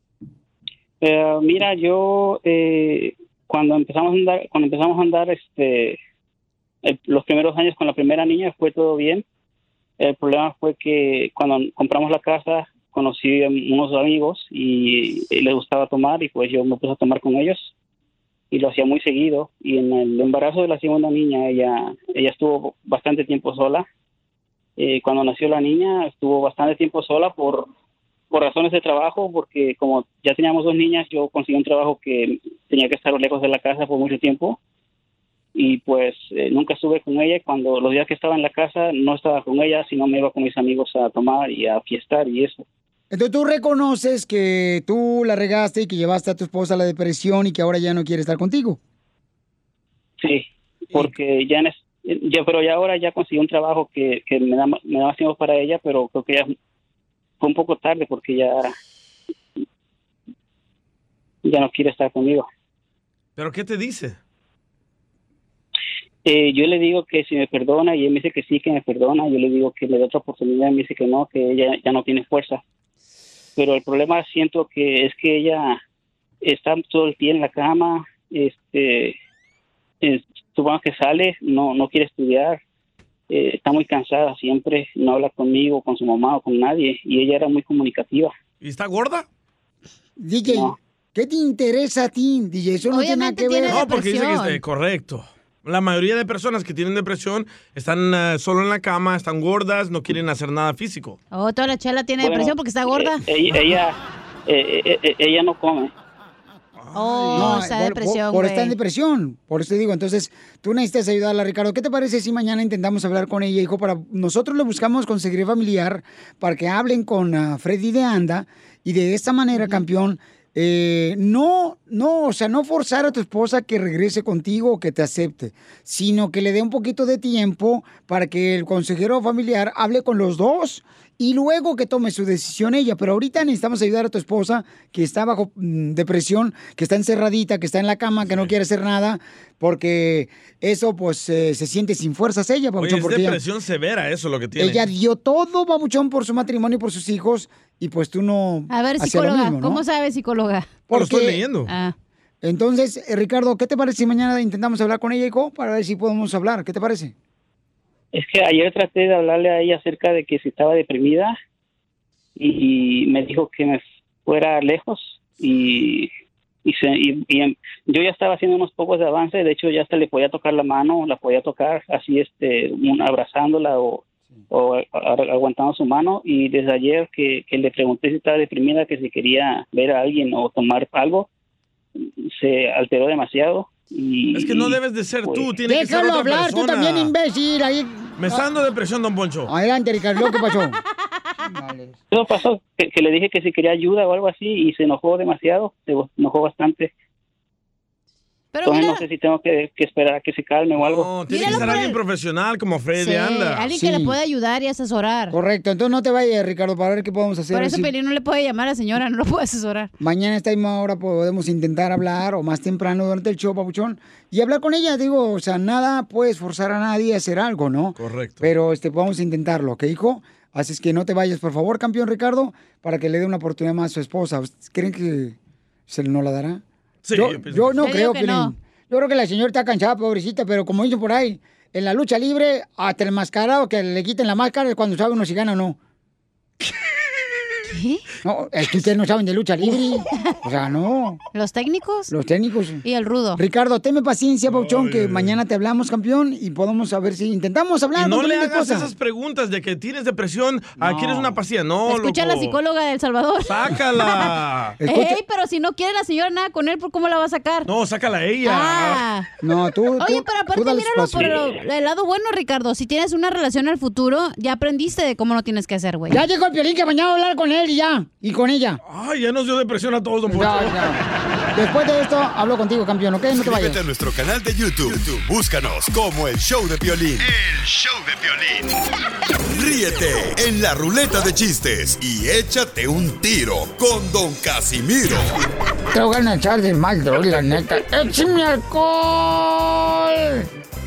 Eh, mira, yo eh, cuando empezamos a andar, cuando empezamos a andar, este, eh, los primeros años con la primera niña fue todo bien. El problema fue que cuando compramos la casa conocí a unos amigos y, y les gustaba tomar y pues yo me puse a tomar con ellos y lo hacía muy seguido y en el embarazo de la segunda niña ella ella estuvo bastante tiempo sola Eh, cuando nació la niña estuvo bastante tiempo sola por por razones de trabajo, porque como ya teníamos dos niñas, yo conseguí un trabajo que tenía que estar lejos de la casa por mucho tiempo y pues eh, nunca estuve con ella. Cuando los días que estaba en la casa no estaba con ella, sino me iba con mis amigos a tomar y a fiestar y eso. Entonces tú reconoces que tú la regaste y que llevaste a tu esposa a la depresión y que ahora ya no quiere estar contigo. Sí, porque ya, en es- ya- pero ya ahora ya conseguí un trabajo que, que me, da, ma- me da más tiempo para ella, pero creo que ya fue un poco tarde porque ya ya no quiere estar conmigo. ¿Pero qué te dice? Eh, yo le digo que si me perdona y él me dice que sí, que me perdona. Yo le digo que le dé otra oportunidad y me dice que no, que ella ya no tiene fuerza. Pero el problema siento que es que ella está todo el día en la cama, este, eh, supongo que sale, no, no quiere estudiar, eh, está muy cansada siempre, no habla conmigo, con su mamá o con nadie. Y ella era muy comunicativa. ¿Y está gorda? DJ, ¿qué te interesa a ti, DJ? Eso no tiene nada que ver. No, porque dice que es eh, correcto. La mayoría de personas que tienen depresión están eh, solo en la cama, están gordas, no quieren hacer nada físico. Oh, toda la chela tiene Bueno, depresión porque está gorda. Eh, ella, ella, eh, eh, eh, ella no come. oh, No, eh, está por- depresión, Por, por güey. estar en depresión. Por eso te digo, entonces, tú necesitas ayudarla, Ricardo. ¿Qué te parece si mañana intentamos hablar con ella, hijo? Para nosotros le buscamos conseguir familiar para que hablen con ah, Freddy de Anda y de esta manera, campeón. eh, no, no, o sea, no forzar a tu esposa que regrese contigo o que te acepte, sino que le dé un poquito de tiempo para que el consejero familiar hable con los dos y luego que tome su decisión ella. Pero ahorita necesitamos ayudar a tu esposa que está bajo mm, depresión, que está encerradita, que está en la cama, que no quiere hacer nada, porque eso pues eh, se siente sin fuerzas ella, Oye, Pabuchón, es porque ella- depresión severa eso lo que tiene. ella dio todo, Babuchón, por su matrimonio y por sus hijos, y pues tú no... A ver, hacías lo psicóloga, mismo, ¿no? ¿cómo sabe psicóloga? Ah. Porque- Entonces, eh, Ricardo, ¿qué te parece si mañana intentamos hablar con ella, hijo? Para ver si podemos hablar. ¿Qué te parece? Es que ayer traté de hablarle a ella acerca de que si estaba deprimida y me dijo que me fuera lejos y, y, se- y- y em- yo ya estaba haciendo unos pocos de avance, de hecho ya hasta le podía tocar la mano, la podía tocar así este un- abrazándola o, o a- a- aguantando su mano y desde ayer que, que le pregunté si estaba deprimida, que si quería ver a alguien o tomar algo, se alteró demasiado. Y, Es que no debes de ser tú, tiene que ser Déjalo otra hablar, tú persona. también, imbécil. Ahí... Me está dando depresión, don Poncho. Adelante, Ricardo, ¿qué pasó? Eso pasó, que, que le dije que si quería ayuda o algo así y se enojó demasiado, se enojó bastante. Pero Entonces mira, no sé si tengo que, que esperar a que se calme o algo. No, tiene que ser alguien profesional como Freddy sí, anda. alguien que le pueda ayudar y asesorar. Ah, Correcto, entonces no te vayas, Ricardo, para ver qué podemos hacer. Por a ver eso si Pelín no le puede llamar a la señora, no lo puede asesorar. Mañana a esta misma hora podemos intentar hablar o más temprano durante el show, papuchón. Y hablar con ella, digo, o sea, nada puedes forzar a nadie a hacer algo, ¿no? Correcto. Pero este, podemos intentarlo, ¿ok, hijo? Así es que no te vayas, por favor, campeón Ricardo, para que le dé una oportunidad más a su esposa. ¿Ustedes ¿Creen que se no la dará? Sí, yo, yo pienso yo que no sí. creo, Yo digo que no. Piolín. Yo creo que la señora está cansada, pobrecita, pero como dicen por ahí, en la lucha libre, hasta el mascarado que le quiten la máscara es cuando sabe uno si gana o no. ¿Qué? No, es que ustedes no saben de lucha libre. O sea, no. ¿Los técnicos? Los técnicos. Y el rudo. Ricardo, tenme paciencia, Pauchón, que mañana te hablamos, campeón, y podemos saber si intentamos hablar. Y no con tu le linda hagas esposa. esas preguntas de que tienes depresión, ah, quieres una pastilla. No, Escucha a loco. la psicóloga de El Salvador. Sácala. Ey, pero si no quiere la señora nada con él, ¿por ¿cómo la va a sacar? No, sácala a ella. Ah. No, tú. Oye, tú- pero tú aparte, dale míralo espacio. por el, el lado bueno, Ricardo. Si tienes una relación al futuro, ya aprendiste de cómo lo tienes que hacer, güey. Ah. Ya llegó el piolín que mañana va a hablar con él y ya. Y con ella. Ay, ya nos dio depresión a todos, don Poncho. Ya, ya. Después de esto, hablo contigo, campeón, ¿ok? No te vayas. Suscríbete a nuestro canal de YouTube. YouTube, Búscanos como el show de Piolín. El show de Piolín. Ríete en la ruleta de chistes y échate un tiro con Don Casimiro. Te voy a echar de mal, de hoy, la neta. ¡Échame alcohol!